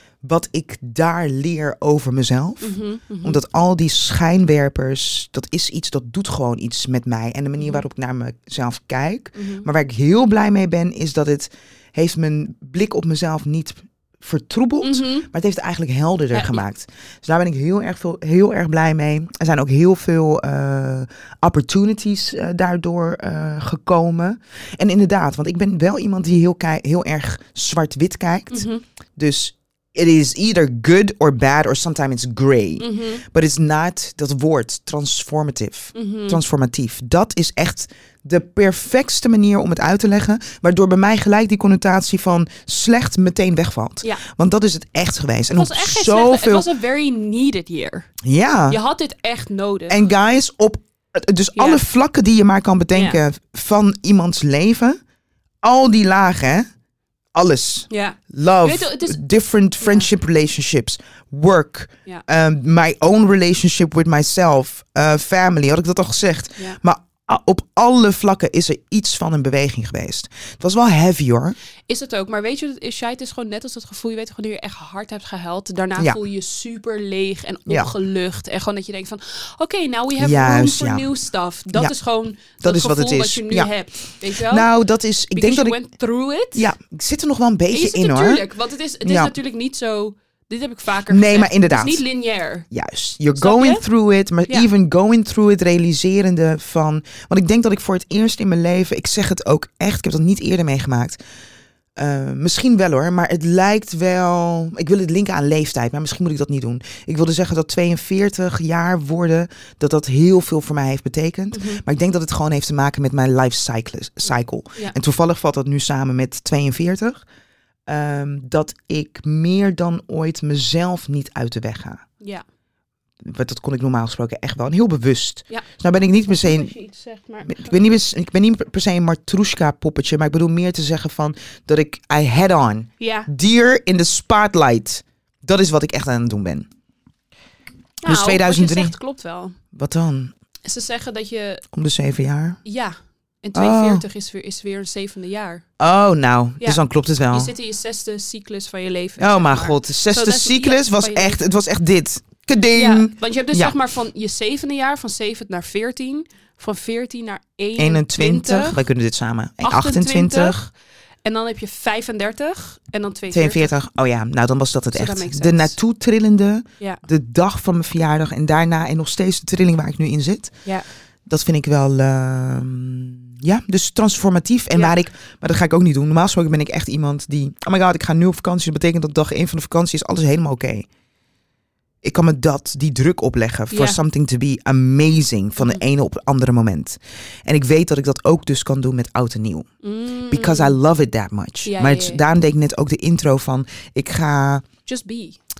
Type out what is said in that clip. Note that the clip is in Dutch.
wat ik daar leer over mezelf. Mhm, mhm. Omdat al die schijnwerpers, dat is iets, dat doet gewoon iets met mij. En de manier Mhm. waarop ik naar mezelf kijk. Mhm. Maar waar ik heel blij mee ben, is dat het heeft mijn blik op mezelf niet vertroebeld. Mhm. Maar het heeft het eigenlijk helderder Ja, ja. gemaakt. Dus daar ben ik heel erg, veel, heel erg blij mee. Er zijn ook heel veel eh, opportunities eh, daardoor eh, gekomen. En inderdaad, want ik ben wel iemand die heel, kei- heel erg zwart-wit kijkt. Mhm. Dus it is either good or bad or sometimes it's gray. Mhm. But it's not, dat woord, transformative Mhm. transformatief. Dat is echt de perfectste manier om het uit te leggen. Waardoor bij mij gelijk die connotatie van slecht meteen wegvalt. Ja. Want dat is het echt geweest. En Het op was echt geen zoveel. slechte, het was een very needed year. Ja. Je had dit echt nodig. En guys, op dus Ja. alle vlakken die je maar kan bedenken van iemands leven. Al die lagen. hè? Alles. ja, Love, Weet je, het is- different friendship relationships, work, ja, um, my own relationship with myself, uh, family, had ik dat al gezegd. ja. Maar a- op alle vlakken is er iets van een beweging geweest. Het was wel heavy hoor. Is het ook. Maar weet je, wat het is, Shai? het is gewoon net als dat gevoel. Je weet gewoon dat je echt hard hebt gehuild. Daarna Ja. voel je je super leeg en Ja. opgelucht. En gewoon dat je denkt van, oké, nou we have Juist, room for ja. new stuff. Dat Ja. is gewoon dat, is wat gevoel het is. wat je nu Ja. hebt. Weet je wel? Nou, dat is. Ik Oh. denk Because dat you ik. went through it. Ja, ik zit er nog wel een En je beetje zit er in hoor. tuurlijk, want het is, het is Ja. natuurlijk niet zo... Dit heb ik vaker Nee, gezegd. maar inderdaad. Het is niet lineair. Juist. You're Snap going je? through it, maar Ja. even going through it, realiserende van. Want ik denk dat ik voor het eerst in mijn leven, ik zeg het ook echt, ik heb dat niet eerder meegemaakt. Eh, misschien wel hoor, maar het lijkt wel. Ik wil het linken aan leeftijd, maar misschien moet ik dat niet doen. Ik wilde zeggen dat 42 jaar worden, dat dat heel veel voor mij heeft betekend. Mhm. Maar ik denk dat het gewoon heeft te maken met mijn life cycle. cycle. Ja. En toevallig valt dat nu samen met 42. ehm, dat ik meer dan ooit mezelf niet uit de weg ga. Ja. Want dat kon ik normaal gesproken echt wel. En heel bewust. Ja. Dus nou ben ik niet per se... Als je iets zegt, maar... Ik ben, niet, per- ik ben niet per se een matroeska poppetje. Maar ik bedoel meer te zeggen van... Dat ik... I head on. Ja. Nou, Deer in the spotlight. Dat is wat ik echt aan het doen ben. Nou, wat je 2003. zegt klopt wel. Wat dan? Ze zeggen dat je, Om de zeven jaar? ja, en Oh. 42 is, weer, is weer een zevende jaar. Oh, nou. Ja. Dus dan klopt het wel. Je zit in je zesde cyclus van je leven. Oh zeg mijn maar. god, de Zo, zesde dat is- cyclus ja, was van je echt, het was echt dit. Keding. Ja, want je hebt dus Ja. zeg maar van je zevende jaar, van 7 naar 14, van 14 naar 21, 21, wij kunnen dit samen. 28. En dan heb je 35 en dan 42. 42, oh ja, nou dan was dat het So that makes echt. De sense. naartoe trillende, Ja. de dag van mijn verjaardag en daarna en nog steeds de trilling waar ik nu in zit. Ja. Dat vind ik wel, ehm, ja, dus transformatief. En Ja. waar ik, maar dat ga ik ook niet doen. Normaal gesproken ben ik echt iemand die, oh my god, ik ga nu op vakantie. Dat betekent dat dag één van de vakantie is alles helemaal oké. Ik kan me dat, die druk opleggen voor Ja. something to be amazing van de Mhm. ene op het andere moment. En ik weet dat ik dat ook dus kan doen met oud en nieuw. Mm, Because I love it that much. Ja, maar ja, het- ja. daarom deed ik net ook de intro van, ik ga Just be.